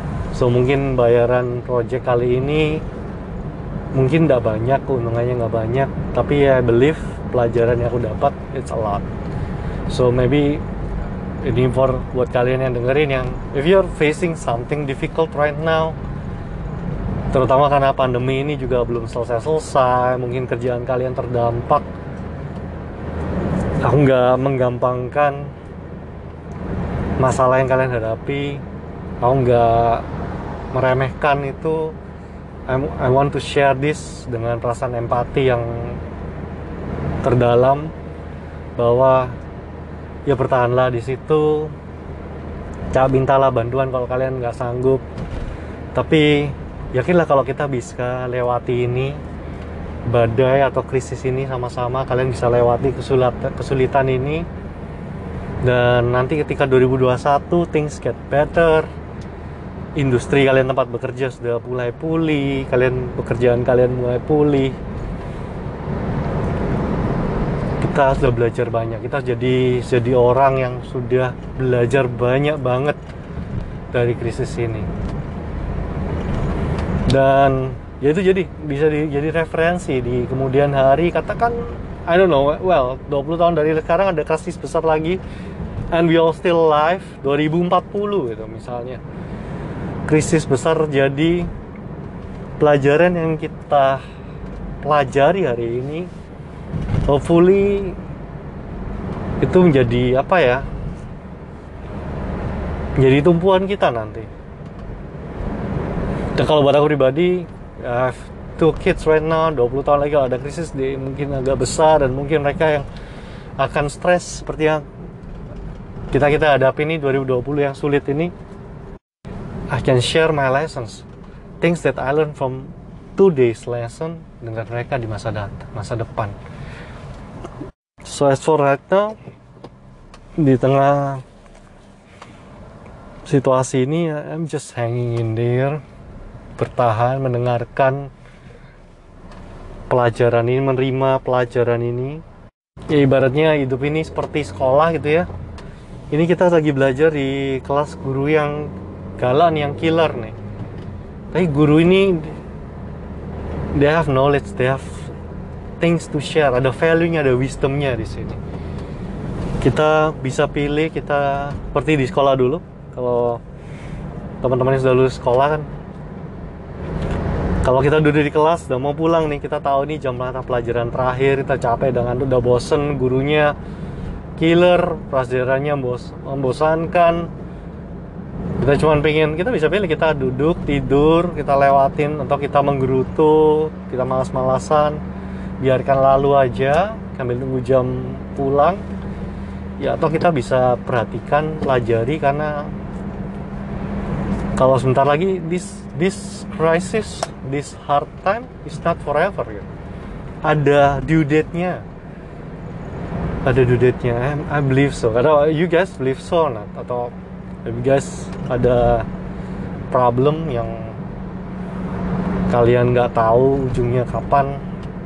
So mungkin bayaran project kali ini mungkin tidak banyak keuntungannya nggak banyak tapi ya believe pelajaran yang aku dapat it's a lot so maybe ini for buat kalian yang dengerin yang if you're facing something difficult right now terutama karena pandemi ini juga belum selesai-selesai mungkin kerjaan kalian terdampak aku nggak menggampangkan masalah yang kalian hadapi aku nggak meremehkan itu I, I want to share this dengan perasaan empati yang terdalam bahwa ya bertahanlah di situ. Cak mintalah bantuan kalau kalian nggak sanggup. Tapi yakinlah kalau kita bisa lewati ini badai atau krisis ini sama-sama kalian bisa lewati kesulitan, kesulitan ini. Dan nanti ketika 2021 things get better. Industri kalian tempat bekerja sudah mulai pulih kalian pekerjaan kalian mulai pulih kita sudah belajar banyak. Kita jadi jadi orang yang sudah belajar banyak banget dari krisis ini. Dan ya itu jadi bisa di, jadi referensi di kemudian hari. Katakan I don't know well 20 tahun dari sekarang ada krisis besar lagi. And we all still alive 2040 gitu misalnya. Krisis besar jadi pelajaran yang kita pelajari hari ini hopefully itu menjadi apa ya? Jadi tumpuan kita nanti. Dan kalau buat aku pribadi I have two kids right now 20 tahun lagi kalau ada krisis di mungkin agak besar dan mungkin mereka yang akan stres seperti yang kita kita hadapi ini 2020 yang sulit ini. I can share my lessons things that I learned from today's lesson dengan mereka di masa datang masa depan so as for right now di tengah situasi ini I'm just hanging in there bertahan mendengarkan pelajaran ini menerima pelajaran ini. Ya ibaratnya hidup ini seperti sekolah gitu ya. Ini kita lagi belajar di kelas guru yang galak nih yang killer nih. Tapi guru ini they have knowledge they have things to share. Ada value-nya ada wisdom-nya di sini. Kita bisa pilih kita seperti di sekolah dulu. Kalau teman-teman yang sudah lulus sekolah kan kalau kita duduk di kelas udah mau pulang nih kita tahu nih jam mata pelajaran terakhir kita capek dengan udah bosen gurunya killer pelajarannya bos membosankan. Kita cuma pengen kita bisa pilih kita duduk tidur kita lewatin atau kita menggerutu kita malas-malasan biarkan lalu aja sambil nunggu jam pulang ya atau kita bisa perhatikan pelajari karena kalau sebentar lagi this this crisis this hard time is not forever gitu. Ada due date-nya. Ada due date-nya. I, I believe so. Atau you guys believe so not? Atau you guys ada problem yang kalian nggak tahu ujungnya kapan?